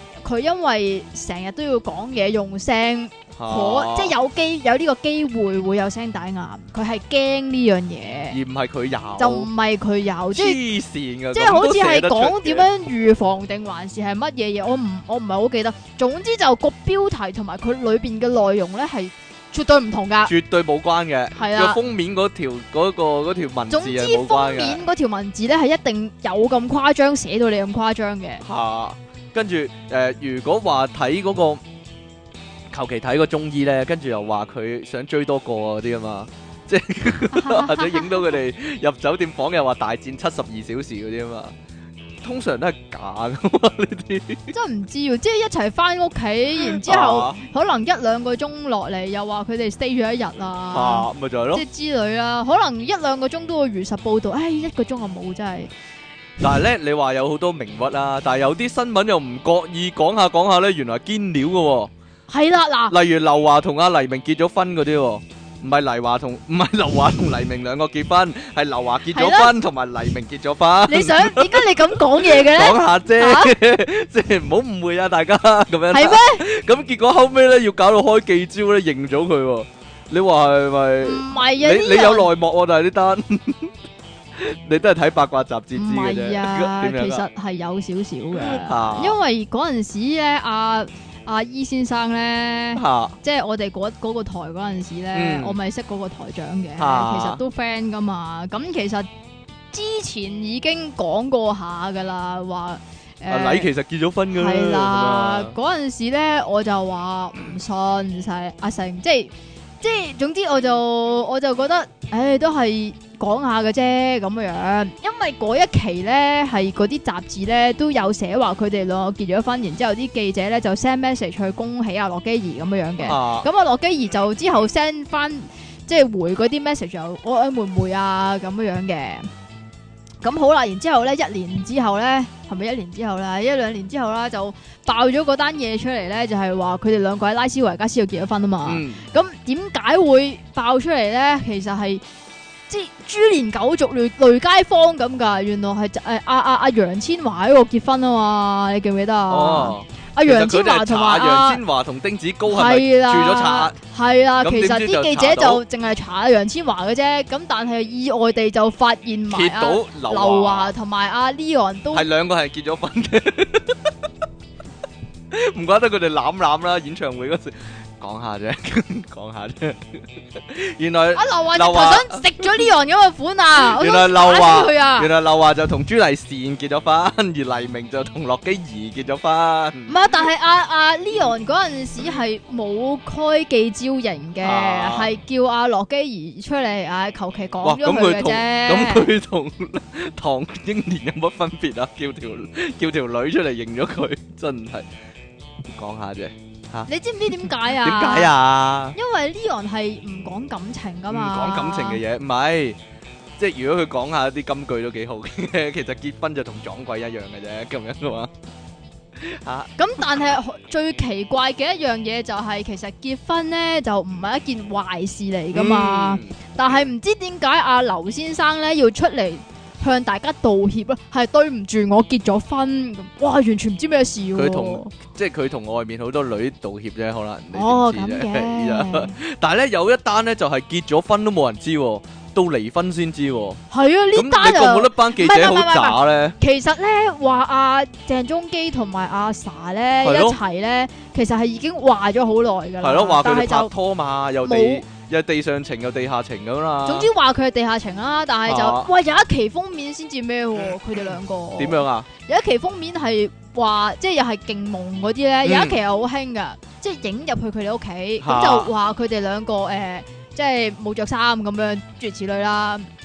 佢因為成日都要講嘢用聲，嚇可即係有機有呢個機會會有聲帶癌，佢係驚呢樣而嘢，唔係佢有，就唔係佢有，即係黐啊線㗎，即係好似係講講點樣預防定還是係乜嘢嘢，我唔我唔係好記得。總之就個標題同埋佢裏边嘅內容咧係絕對唔同噶，絕對冇關嘅，係個啦。封面嗰條嗰個嗰條文字總係之冇封關嘅。面嗰條文字咧係一定有咁誇張，寫到你咁誇張嘅。吓、跟住誒、呃如果話睇嗰個求其睇個中醫咧，跟住又話佢想追多個嗰啲啊嘛， 即係 或者影到佢哋入酒店房又話大戰七十二小時嗰啲啊嘛，通常都係假噶嘛 呢啲。真係唔知喎，即係一齊翻屋企，然之啊後可能一兩個鐘落嚟，又話佢哋 stay 咗一日嚇啊，嚇咪就係咯即，係之類啦。可能一兩個鐘都會如實報導，唉，一個鐘啊冇真係。但係咧你話有好多名屈啦，但係有啲新聞又唔覺意講下講下咧，原來堅料嘅 係啦，嗱，喎，例如劉華同阿黎明結咗婚嗰啲喎。唔係黎華同唔係劉華同黎明兩個結婚，係劉華結係咗啦婚同埋黎明結咗婚。你想點解你咁講嘢嘅咧？ 講下啊啫， 即係唔好誤會啊，大家咁樣。係咩？咁結果後尾咧，要搞到開記招咧，認咗佢喎。你話係咪？唔係啊，你呢你有樣內幕喎，但係呢單 你都係睇八卦雜誌知唔嘅啫。係啊，點其樣啊實係有少少啊嘅，因為嗰陣時咧，阿阿伊先生咧，嚇即係我哋嗰嗰個台嗰陣時咧嗯，我咪識嗰個台長嘅，啊其實都 friend 噶嘛。咁其實之前已經講過下噶啦，話阿誒啊禮其實結咗婚㗎啦。係啦咁啊，嗰陣時咧我就話唔信晒阿成，即係即係總之我就我就覺得，唉，都係講下嘅啫咁樣，因為嗰一期咧係嗰啲雜誌咧都有寫話佢哋兩個結咗婚，然之後啲記者咧就 send message 去恭喜阿洛基兒咁樣樣嘅，啊咁阿洛基兒就之後 send 翻即係回嗰啲 message 就我愛妹妹啊咁樣樣嘅。咁好啦，然之後咧，一年之後咧，係咪一年之後啦？一兩年之後啦，就爆咗嗰單嘢出嚟咧，就係話佢哋兩個喺拉斯維加斯度結咗婚啊嘛。嗯咁點解會爆出嚟咧？其實係即係株連九族累累街坊咁噶。原來係誒阿阿阿楊千嬅喺度結婚啊嘛，你記唔記得啊？哦，阿楊千嬅其實佢哋係同查埋啊阿楊千嬅同丁子高係咪係啦，住咗查？係啦，咁其實點知就啲記查者到就淨係查楊千嬅嘅啫，咁但係意外地就發現埋揭到啊劉劉華華同埋阿 Leon 都係兩個係結咗婚 嘅，唔怪得佢哋攬攬啦！演唱會嗰時講下啫， 講下啫。原來阿啊劉華直劉頭華想食咗 Leon 咁嘅 款啊！我原想來劉華打死佢啊！原來劉華就同朱麗倩結咗婚，而黎明就同洛基兒結咗婚。唔係，但係阿阿 Leon 嗰陣時係冇開記招型嘅，啊係叫阿洛基兒出嚟，唉，求其哇！講咗咁佢佢嘅同咁啫。佢同 唐英年有乜分別啊？叫條叫條女出嚟認咗佢，真係講下啫。你知唔知點解啊？點解？啊？因為 Leon 係唔講感情噶唔嘛，講感情嘅嘢，唔係。即係如果佢講下啲金句都幾好嘅， 其實結婚就同撞鬼一樣嘅啫，咁樣嘅話，咁但係最奇怪嘅一樣嘢就係、其實結婚咧就唔係一件壞事嚟噶嘛。嗯，但係唔知點解阿劉先生咧要出嚟向大家道歉啦，係對唔住我結咗婚咁，哇完全唔知咩事喎、佢同即係佢同外面好多女道歉啫，可能你哦點咁知啫 嘅，但係咧有一單咧就係、結咗婚都冇人知、喎，到離婚先知、喎。 咁係啊呢你單覺唔覺啊得，班記者好渣咧？其實咧話阿鄭中基同埋阿 sa 咧係一咯齊咧，其實係已經話咗好耐㗎啦，係咯，話佢但係哋拍就拖嘛，又地冇又地上情又地下情咁啦。總之話佢係地下情啦，但係就、啊嗯喂有一期封面先至咩喎？佢哋兩個點樣啊？有一期封面係話即係又係勁夢嗰啲咧，嗯有一期係好興噶，即係影入去佢哋屋企，咁、啊就話佢哋兩個誒、呃即係冇着衫咁樣，諸如此類啦。